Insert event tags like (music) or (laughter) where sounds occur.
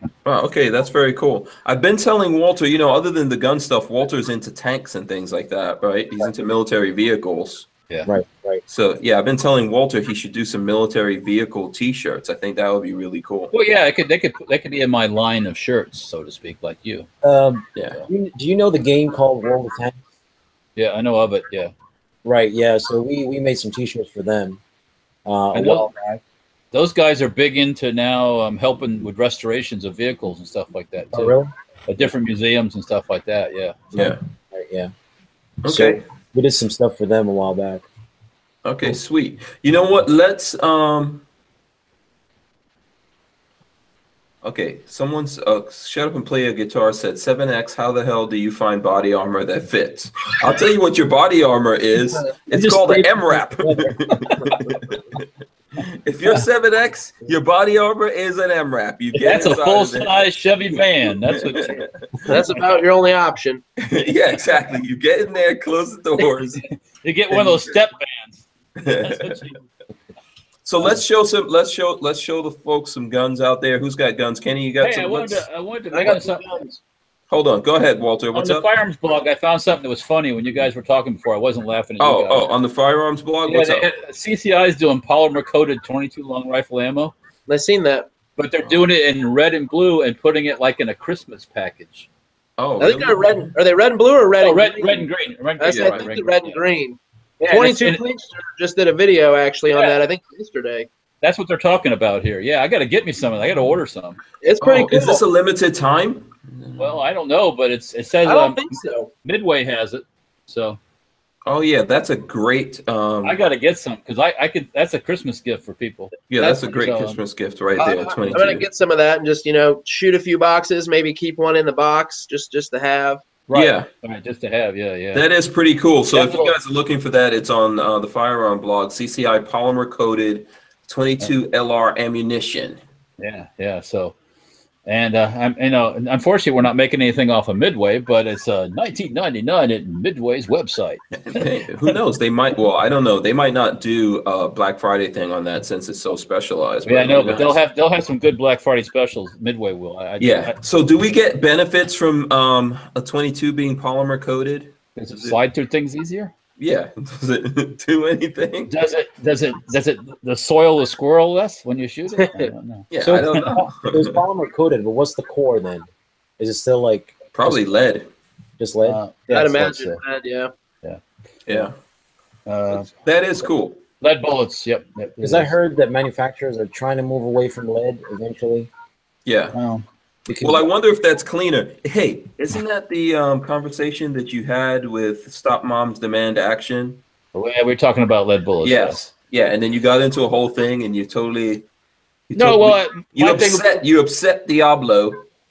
Wow, okay, that's very cool. I've been telling Walter, you know, other than the gun stuff, Walter's into tanks and things like that, right? He's into military vehicles. Yeah. Right, right. So yeah, I've been telling Walter he should do some military vehicle T-shirts. I think that would be really cool. Well, yeah, they could they could they could be in my line of shirts, so to speak, like you. Um, Yeah. do you, do you know the game called World of Tanks? Yeah, I know of it. Yeah, Right. Yeah. So we we made some T-shirts for them. Uh, I a know. while back. those guys are big into now um, helping with restorations of vehicles and stuff like that too. Oh, really? At different museums and stuff like that. Yeah. Yeah. Right. Yeah. Okay. So we did some stuff for them a while back. Okay, sweet. You know what? Let's um Okay, someone's uh, shut up and play a guitar said 7X, how the hell do you find body armor that fits? I'll tell you what your body armor is. It's called an sprayed- MRAP. (laughs) (laughs) if you're 7X, your body armor is an MRAP. You get That's a inside full size Chevy van. That's what. (laughs) That's about your only option. yeah, exactly. You get in there, close the doors. you get one of those step vans. That's what you, so let's show some. Let's show. Let's show the folks some guns out there. Who's got guns? Kenny, you got hey, I some. wanted Let's- to. I wanted to. I got some something. guns. Hold on. Go ahead, Walter. What's On What's the up? firearms blog, I found something that was funny when you guys were talking before. I wasn't laughing at you Oh, guys. oh, on the firearms blog. Yeah, What's they- up? Uh, CCI is doing polymer coated 22 long rifle ammo, I seen that. but they're doing it in red and blue and putting it like in a Christmas package. Oh, I think really? they're red. Are they red and blue or red? Oh, and red, green? red and green. Red and I green. said yeah, I think red the and red green, and green. Yeah. Yeah, and 22 and just did a video actually on Yeah. that. I think yesterday. That's what they're talking about here. Yeah, I got to get me some. of. I got to order some. It's pretty Oh, cool. Is this a limited time? Well, I don't know, but it's it says I don't um, think so. Midway has it, so Oh yeah, that's a great. Um, I got to get some because I I could. That's a Christmas gift for people. yeah, that's a great So, um, Christmas gift right there. I, there. am gonna get some of that and just you know shoot a few boxes. Maybe keep one in the box just just to have. Right. Yeah, Right, just to have. Yeah, yeah. that is pretty cool. So That if you guys are looking for that, it's on uh, the firearm blog. CCI polymer coated twenty two LR ammunition. Yeah, yeah. So, and uh, I'm, you know, unfortunately, we're not making anything off of Midway, but it's uh, 19.99 at Midway's website. Hey, who knows? They might. Well, I don't know. They might not do a Black Friday thing on that since it's so specialized. Yeah, I know, but they'll have they'll have some good Black Friday specials. Midway will. I, I, Yeah. So do we get benefits from um, a 22 being polymer coated? I, does it slide through things easier? Yeah. (laughs) Does it do anything? Does it? Does it? Does it? The soil the squirrel less when you shoot it? I don't know. Yeah, So I don't know. it was polymer coated, but what's the core then? Is it still like Probably lead. just lead? Uh, yeah, I'd so it's, imagine that. Yeah. Yeah. Uh, That is cool. lead bullets. Yep. yep Because I heard that manufacturers are trying to move away from lead eventually. Yeah. Well, Because Well, I wonder if that's cleaner. Hey, isn't that the um, conversation that you had with Stop Moms Demand Action? yeah, we're talking about lead bullets. Yes. Yeah, and then you got into a whole thing, and you totally. You No, totally- well, you my thing, upset. You upset Diablo.